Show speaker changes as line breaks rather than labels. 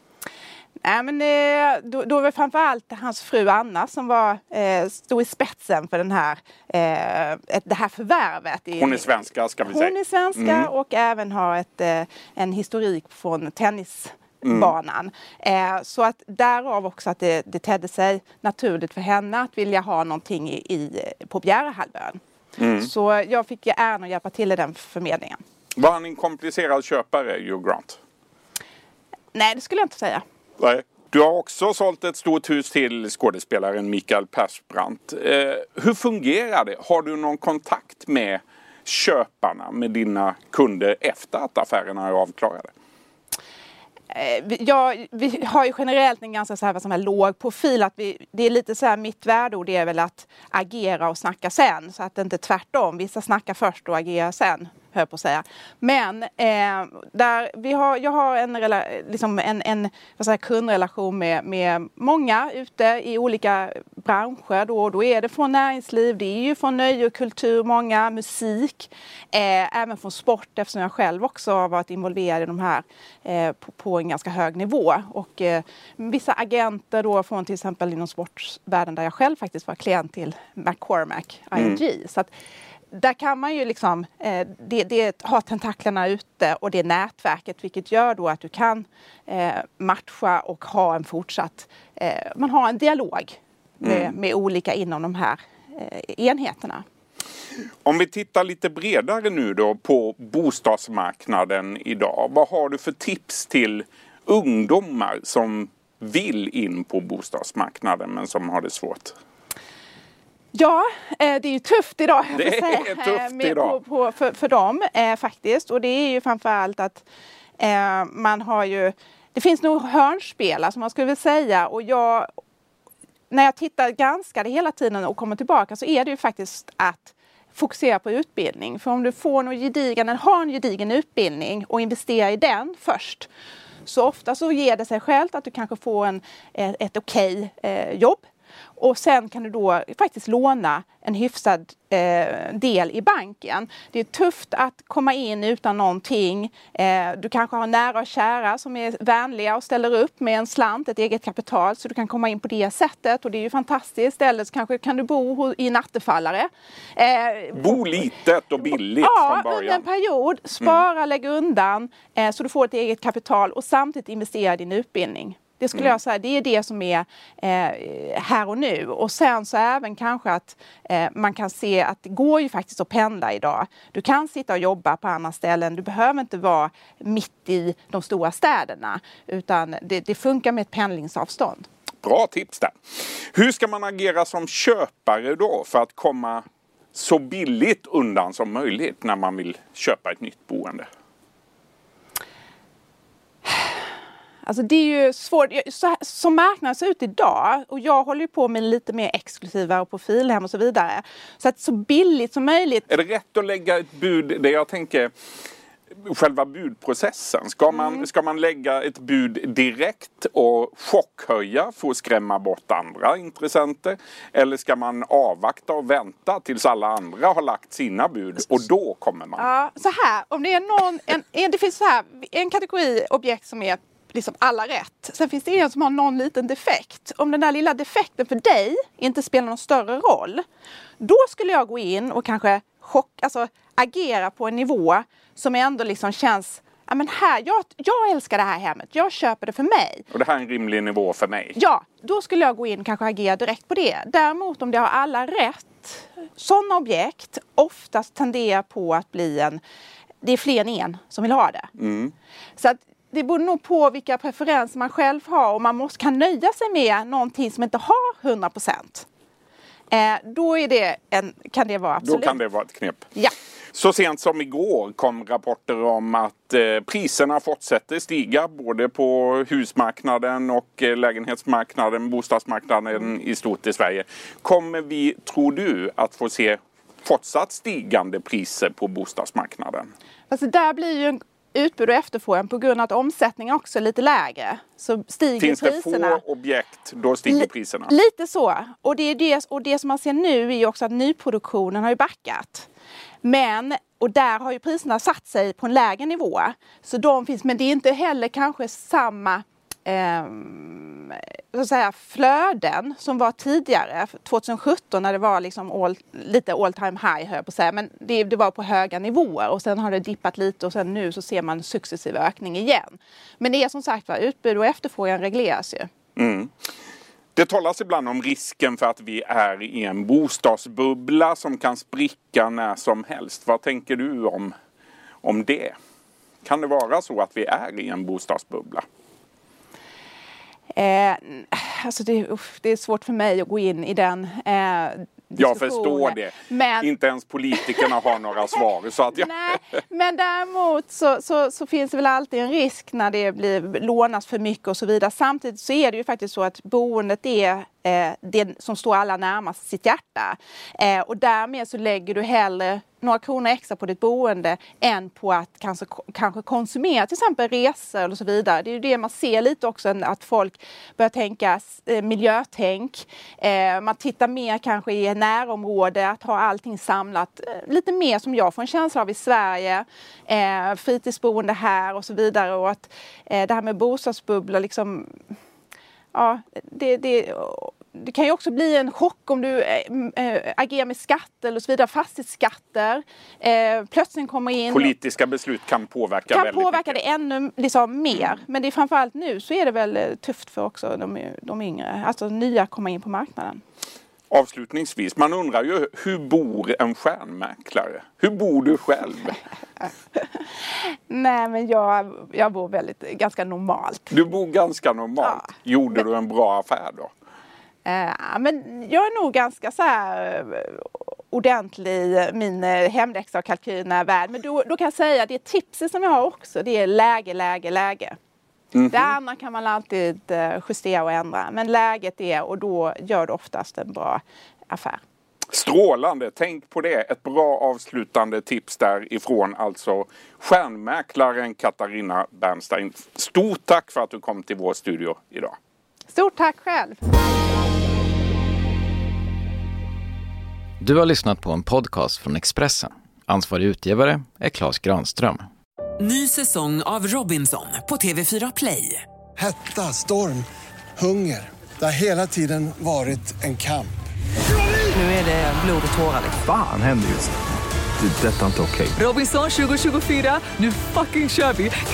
Nej, men, eh, då, då var det framförallt hans fru Anna som var, eh, stod i spetsen för den här, eh, det här förvärvet.
Hon är svenska ska vi säga.
Hon är svenska mm. och även har ett, eh, en historik från tennisbanan. Mm. så att därav också att det, det tedde sig naturligt för henne att vilja ha någonting i, i på Bjärehalvön. Mm. Så jag fick äran att hjälpa till i den förmedlingen.
Var han en komplicerad köpare, Hugh Grant?
Nej, det skulle jag inte säga.
Nej. Du har också sålt ett stort hus till skådespelaren Mikael Persbrandt. Eh, hur fungerar det? Har du någon kontakt med köparna, med dina kunder efter att affärerna är avklarade?
Eh, ja, vi har ju generellt en ganska så här, som är låg profil. Att vi, det är lite så här, mitt värdeord är väl att agera och snacka sen. Så att det inte är tvärtom. Vissa snackar först och agerar sen höll på att säga. Men eh, där vi har, jag har en, liksom en, en vad säger, kundrelation med, med många ute i olika branscher. Då, då är det från näringsliv, det är ju från nöje och kultur, många, musik, eh, även från sport eftersom jag själv också har varit involverad i de här eh, på, på, en ganska hög nivå. Och eh, vissa agenter då från till exempel inom sportvärlden där jag själv faktiskt var klient till McCormack, ING. Mm. Så att, där kan man ju liksom, eh, det, det, ha tentaklerna ute och det nätverket vilket gör då att du kan eh, matcha och ha en fortsatt, eh, man har en dialog med, mm. med olika inom de här eh, enheterna.
Om vi tittar lite bredare nu då på bostadsmarknaden idag. Vad har du för tips till ungdomar som vill in på bostadsmarknaden men som har det svårt?
Ja, eh, det är ju tufft idag.
Det är tufft
med, idag. På, på, för, för dem eh, faktiskt. Och det är ju framförallt att eh, man har ju... Det finns nog hörnspelare som man skulle vilja säga. Och jag, när jag tittar, granskar det hela tiden och kommer tillbaka så är det ju faktiskt att fokusera på utbildning. För om du får någon gedigen, eller har en gedigen utbildning och investerar i den först så ofta så ger det sig självt att du kanske får en, ett, ett okej okay, eh, jobb och sen kan du då faktiskt låna en hyfsad eh, del i banken. Det är tufft att komma in utan någonting. Eh, du kanske har nära och kära som är vänliga och ställer upp med en slant, ett eget kapital, så du kan komma in på det sättet och det är ju fantastiskt. Eller så kanske kan du bo i en attefallare.
Eh, bo litet och billigt
ja,
från början.
under en period. Spara, mm. lägga undan eh, så du får ett eget kapital och samtidigt investera i din utbildning. Det skulle mm. jag säga, det är det som är eh, här och nu. Och sen så även kanske att eh, man kan se att det går ju faktiskt att pendla idag. Du kan sitta och jobba på andra ställen. Du behöver inte vara mitt i de stora städerna utan det, det funkar med ett pendlingsavstånd.
Bra tips där. Hur ska man agera som köpare då för att komma så billigt undan som möjligt när man vill köpa ett nytt boende?
Alltså det är ju svårt. Så, som marknaden ser ut idag och jag håller ju på med lite mer exklusiva och profilhem och så vidare. Så att så billigt som möjligt.
Är det rätt att lägga ett bud, det jag tänker själva budprocessen. Ska man, mm. ska man lägga ett bud direkt och chockhöja för att skrämma bort andra intressenter? Eller ska man avvakta och vänta tills alla andra har lagt sina bud och då kommer man?
Ja, så här, om det är någon, en, en, det finns så här, en kategori objekt som är liksom alla rätt. Sen finns det en som har någon liten defekt. Om den där lilla defekten för dig inte spelar någon större roll, då skulle jag gå in och kanske chock, alltså, agera på en nivå som ändå liksom känns Ja, men här, jag, jag älskar det här hemmet, jag köper det för mig.
Och det här är en rimlig nivå för mig?
Ja, då skulle jag gå in och kanske agera direkt på det. Däremot om det har alla rätt, sådana objekt oftast tenderar på att bli en, det är fler än en som vill ha det. Mm. Så att det beror nog på vilka preferenser man själv har och man måste, kan nöja sig med någonting som inte har 100 procent. Eh, då är det en, kan det vara absolut.
Då kan det vara ett knep.
Ja.
Så sent som igår kom rapporter om att eh, priserna fortsätter stiga både på husmarknaden och eh, lägenhetsmarknaden, bostadsmarknaden i stort i Sverige. Kommer vi, tror du, att få se fortsatt stigande priser på bostadsmarknaden?
Alltså där blir ju en utbud och efterfrågan på grund av att omsättningen också är lite lägre. Så stiger
Finns
priserna.
det få objekt, då stiger
Li-
priserna.
Lite så. Och det, är det, och det som man ser nu är ju också att nyproduktionen har ju backat. Men, och där har ju priserna satt sig på en lägre nivå. Så de finns, men det är inte heller kanske samma eh, så att säga, flöden som var tidigare, 2017 när det var liksom all, lite all time high höll jag på att säga, men det, det var på höga nivåer och sen har det dippat lite och sen nu så ser man successiv ökning igen. Men det är som sagt var, utbud och efterfrågan regleras ju. Mm.
Det talas ibland om risken för att vi är i en bostadsbubbla som kan spricka när som helst. Vad tänker du om, om det? Kan det vara så att vi är i en bostadsbubbla?
Eh, alltså det, uff, det är svårt för mig att gå in i den eh,
Jag förstår det.
Men,
Inte ens politikerna har några svar. Så att jag...
nej, men däremot så, så, så finns det väl alltid en risk när det blir lånas för mycket och så vidare. Samtidigt så är det ju faktiskt så att boendet är eh, det som står alla närmast sitt hjärta. Eh, och därmed så lägger du hellre några kronor extra på ditt boende än på att kanske, kanske konsumera till exempel resor och så vidare. Det är ju det man ser lite också, att folk börjar tänka eh, miljötänk. Eh, man tittar mer kanske i närområde, att ha allting samlat. Eh, lite mer som jag får en känsla av i Sverige. Eh, fritidsboende här och så vidare. Och att eh, det här med bostadsbubblor liksom ja, det, det, det kan ju också bli en chock om du äh, agerar med skatter och så vidare, fastighetsskatter. Äh, plötsligt kommer in...
Politiska beslut kan påverka
kan
väldigt
påverka
mycket.
det ännu liksom, mer. Men det är framförallt nu så är det väl tufft för också de, de yngre, alltså nya komma in på marknaden.
Avslutningsvis, man undrar ju hur bor en stjärnmäklare? Hur bor du själv?
Nej men jag, jag bor väldigt, ganska normalt.
Du bor ganska normalt.
Ja.
Gjorde du en bra affär då?
Eh, men jag är nog ganska så här eh, ordentlig min eh, hemläxa och kalkylerna värd. Men då, då kan jag säga att det tipset som jag har också, det är läge, läge, läge. Det andra kan man alltid eh, justera och ändra. Men läget är, och då gör du oftast en bra affär.
Strålande! Tänk på det. Ett bra avslutande tips därifrån. Alltså stjärnmäklaren Katarina Bernstein. Stort tack för att du kom till vår studio idag.
Stort tack själv!
Du har lyssnat på en podcast från Expressen. Ansvarig utgivare är Klas Granström.
Ny säsong av Robinson på TV4 Play.
Hetta, storm, hunger. Det har hela tiden varit en kamp.
Nu är det blod och tårar.
Fan händer just nu. Det. är Detta är inte okej.
Robinson 2024, nu fucking kör vi!